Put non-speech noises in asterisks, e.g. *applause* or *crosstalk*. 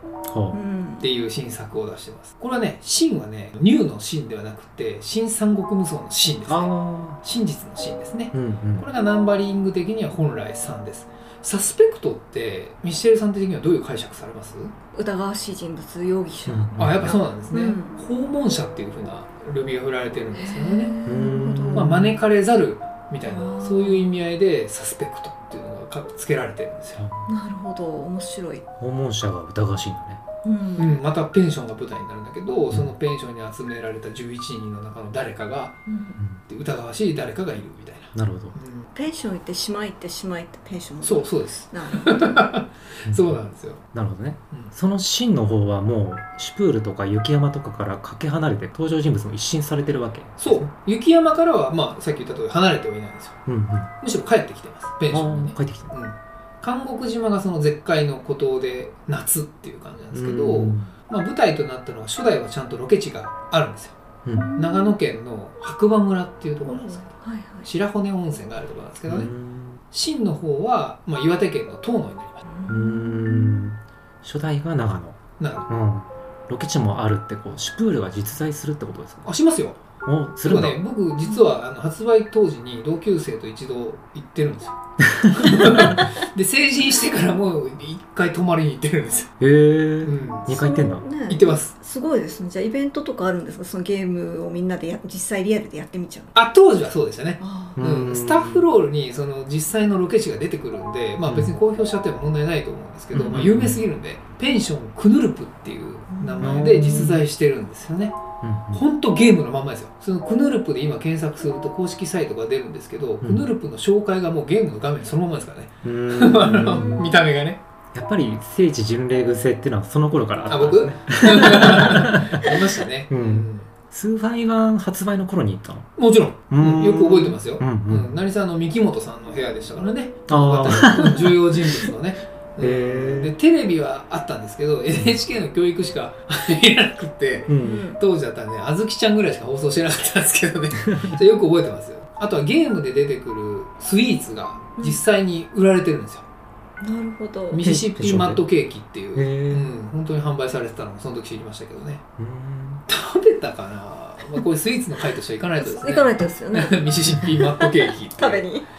はうんっていう新作を出してますこれはね「新」はね「ニュー」の「新」ではなくて「新三国無双」の「新」ですあ。ねあ真実の「新」ですねあ。うんうんこ。れがナンバリング的には本来3ですサスペクトってミシェルさん的にはどういう解釈されます、疑わしい人物、容疑者。うんあやっぱそうなんですね、うん訪問者っていうふうなルビが振られてるんですよへね、ーなるほどまあ、招かれざるみたいあなーそういう意味合いでサスペクトっていうのがかつけられてるんですよ、なるほど、面白い。訪問者が疑わしいんだね。う。うんん、またペンションが舞台になるんだけどそのペンションに集められた11人の中の誰かがうん疑わしい誰かがいるみたいなるほど。な、うんペンション行って、島行って、島行って、ペンション。そう。そうですなるほど。そうなんですよ、なるほどね。うんその真の方はもう、シュプールとか雪山とかからかけ離れて登場人物も一新されてるわけ。そう。雪山からは、まあ、さっき言った通り離れてはいないんですようんうん。むしろ帰ってきてますペンションにねあー帰ってきてる。うん韓国島がその絶海の孤島で夏っていう感じなんですけど、うんまあ、舞台となったのは初代はちゃんとロケ地があるんですようん長野県の白馬村っていうところなんですけどはいはい。白骨温泉があるところなんですけどうねん真の方は、まあ、岩手県の遠野になりますうーん初代が長野、なるうん、ロケ地もあるってこうシュプールが実在するってことですかあしますよおするんだ、てかね僕実はあの発売当時に同級生と一度行ってるんです *laughs* よで成人してからもう一回泊まりに行ってるんですよ、へえ、うん、 2回行ってんだそうね行ってますすごいですね。じゃあイベントとかあるんですかそのゲームをみんなでや実際リアルでやってみちゃう。あ当時はそうでしたねあうんあ。うん、スタッフロールにその実際のロケ地が出てくるんで、まあ、別に公表しちゃっても問題ないと思うんですけど、うんまあ、有名すぎるんでペンションクヌルプっていう名前で実在してるんですよねうんほんとゲームのまんまですよそのクヌルプで今検索すると公式サイトが出るんですけど、クヌルプの紹介がもうゲームの画面そのままですからね、うんあの *laughs* うん見た目がねやっぱり聖地巡礼癖っていうのはその頃からあったあんです僕 *laughs* あねりましたね、うんスーファイが発売の頃に行ったのもちろん、うんよく覚えてますよ、うんうんうん、成さんの三木本さんの部屋でしたからね *laughs* ああうん重要人物のね、うんへーでテレビはあったんですけど NHK の教育しか *laughs* 入らなくてううんん。当時だったらねあずきちゃんぐらいしか放送してなかったんですけ *laughs* どねじゃよく覚えてますよあとはゲームで出てくるスイーツが実際に売られてるんですよ、なるほど。ミシシッピマットケーキっていう、へえうん、本当に販売されてたのもその時知りましたけどねうん食べたかな、まあ、これスイーツの回としてはいかないとですね行かないとですよね。と *laughs* ミシシッピマットケーキっていう *laughs* 食べに。